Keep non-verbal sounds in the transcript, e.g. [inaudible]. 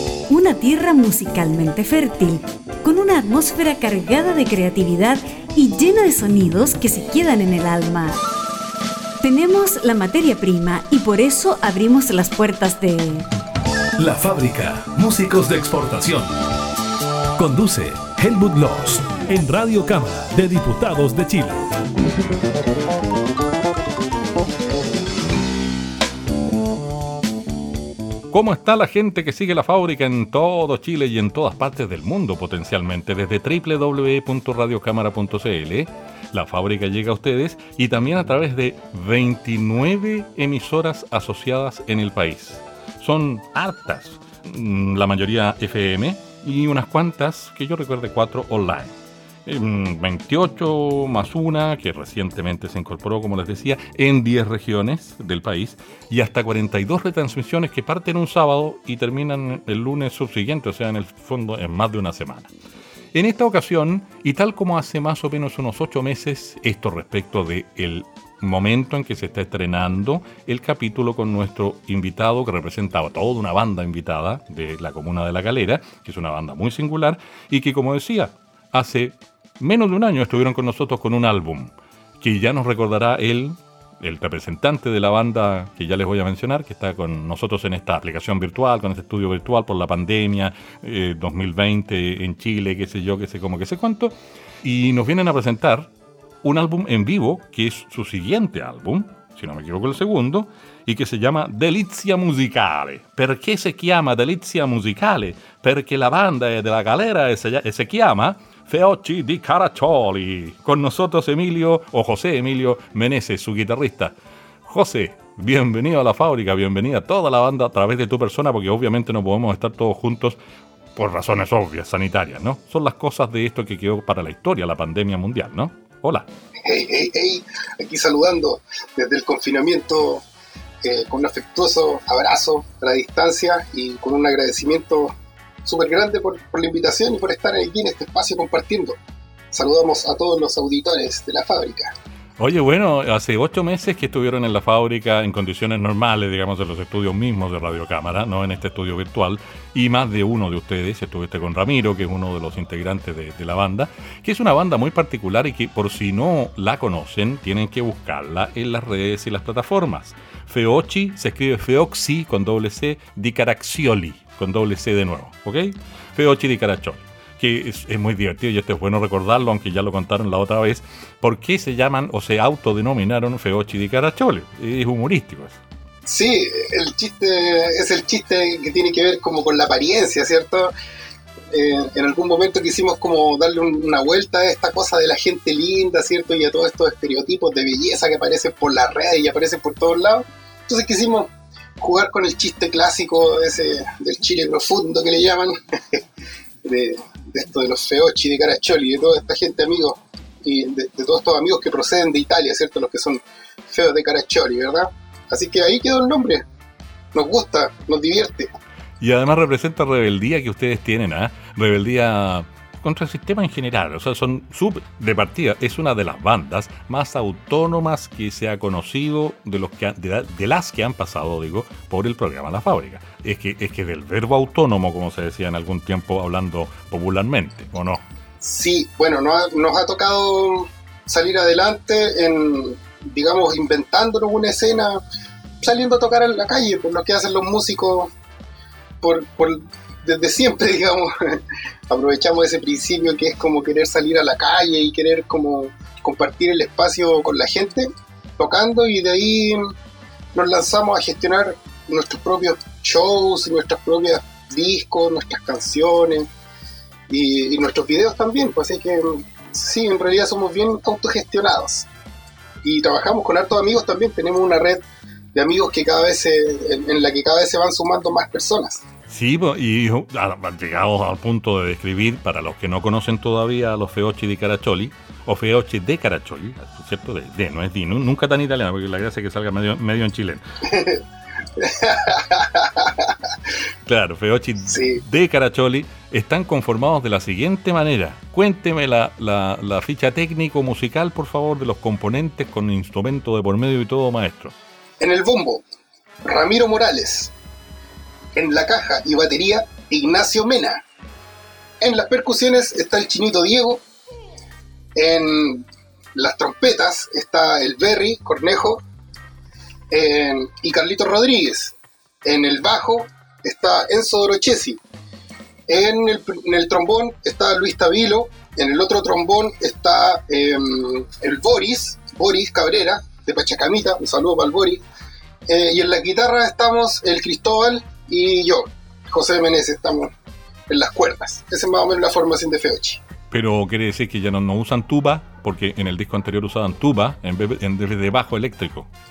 una tierra musicalmente fértil, con una atmósfera cargada de creatividad y llena de sonidos que se quedan en el alma. Tenemos la materia prima y por eso abrimos las puertas de... La fábrica, músicos de exportación. Conduce Helmut Loss en Radio Cámara de Diputados de Chile. ¿Cómo está la gente que sigue la fábrica en todo Chile y en todas partes del mundo potencialmente? Desde www.radiocámara.cl, la fábrica llega a ustedes y también a través de 29 emisoras asociadas en el país. Son hartas, mm, la mayoría FM y unas cuantas, que yo recuerde, cuatro online. 28 más una, que recientemente se incorporó, como les decía, en 10 regiones del país, y hasta 42 retransmisiones que parten un sábado y terminan el lunes subsiguiente, o sea, en el fondo, en más de una semana. En esta ocasión, y tal como hace más o menos unos 8 meses, esto respecto del momento en que se está estrenando el capítulo con nuestro invitado que representaba toda una banda invitada de la comuna de La Calera, que es una banda muy singular y que como decía, hace menos de un año estuvieron con nosotros con un álbum que ya nos recordará él, el representante de la banda que ya les voy a mencionar, que está con nosotros en esta aplicación virtual, con este estudio virtual por la pandemia 2020 eh, en Chile, qué sé yo, qué sé cómo, qué sé cuánto. Y nos vienen a presentar un álbum en vivo, que es su siguiente álbum, si no me equivoco el segundo, y que se llama Delizia Musicale. ¿Por qué se llama Delizia Musicale? Porque la banda de la galera se, se llama Feocchi di Caraccioli. Con nosotros Emilio o José Emilio Meneses, su guitarrista. José, bienvenido a la fábrica, bienvenida a toda la banda a través de tu persona, porque obviamente no podemos estar todos juntos por razones obvias, sanitarias, ¿no? Son las cosas de esto que quedó para la historia, la pandemia mundial, ¿no? Hola. Hey, hey, hey, aquí saludando desde el confinamiento eh, con un afectuoso abrazo a la distancia y con un agradecimiento súper grande por, la invitación y por estar aquí en este espacio compartiendo. Saludamos a todos los auditores de la fábrica. Oye, bueno, hace ocho meses que estuvieron en la fábrica en condiciones normales, digamos, en los estudios mismos de Radiocámara, no en este estudio virtual, y más de uno de ustedes, estuviste con Ramiro, que es uno de los integrantes de, de, la banda, que es una banda muy particular y que por si no la conocen, tienen que buscarla en las redes y las plataformas. Feochi se escribe Feoxi con doble C, Di Caraccioli, con doble C de nuevo, ¿ok? Feochi Di Caraccioli que es, muy divertido y esto es bueno recordarlo, aunque ya lo contaron la otra vez, por qué se llaman o se autodenominaron Feochi di Carachole. Es humorístico eso. Sí, el chiste es el chiste que tiene que ver como con la apariencia, ¿cierto? Eh, en algún momento quisimos como darle una vuelta a esta cosa de la gente linda, ¿cierto? Y a todos estos estereotipos de belleza que aparecen por las redes y aparecen por todos lados. Entonces quisimos jugar con el chiste clásico ese del Chile profundo que le llaman, [laughs] de, esto de los feochi, de Caracholi, de toda esta gente, amigos, y de, todos estos amigos que proceden de Italia, ¿cierto? Los que son feos de Caracholi, ¿verdad? Así que ahí quedó el nombre. Nos gusta, nos divierte. Y además representa rebeldía que ustedes tienen, ¿ah? Rebeldía contra el sistema en general. O sea, son sub de partida. Es una de las bandas más autónomas que se ha conocido de, los que de, las que han pasado, digo, por el programa La Fábrica. Es que, es que del verbo autónomo, como se decía en algún tiempo hablando popularmente, ¿o no? Sí, bueno, nos ha, nos ha tocado salir adelante en, digamos, inventándonos una escena, saliendo a tocar en la calle, por lo que hacen los músicos por, por desde siempre, [laughs] digamos, aprovechamos ese principio que es como querer salir a la calle y querer como compartir el espacio con la gente, tocando y de ahí nos lanzamos a gestionar nuestros propios shows, nuestros propios discos, nuestras canciones y, nuestros videos también, pues así que sí, en realidad somos bien autogestionados y trabajamos con hartos amigos también, tenemos una red de amigos que cada vez en la que cada vez se van sumando más personas. Sí, y llegados al punto de describir, para los que no conocen todavía a los Feochi de Caracholi, o Feochi de Caracholi, ¿cierto? De, no es di, nunca tan italiano, porque la gracia es que salga medio, medio en chileno. [laughs] claro, Feochi de Caracholi están conformados de la siguiente manera. Cuénteme la, la, la ficha técnico-musical, por favor, de los componentes con instrumento de por medio y todo, maestro. En el bombo Ramiro Morales. En la caja y batería, Ignacio Mena. En las percusiones está el chinito Diego. En las trompetas está el Berry Cornejo y Carlito Rodríguez. En el bajo está Enzo Dorochesi. En el, trombón está Luis Tabilo. En el otro trombón está em, el Boris, Boris Cabrera, de Pachacamita. Un saludo para el Boris. Eh, y en la guitarra estamos el Cristóbal y yo, José Meneses. Estamos en las cuerdas. Esa es más o menos la formación de Feochi. Pero quiere decir que ya no, no usan tuba, porque en el disco anterior usaban tuba en vez, de bajo eléctrico.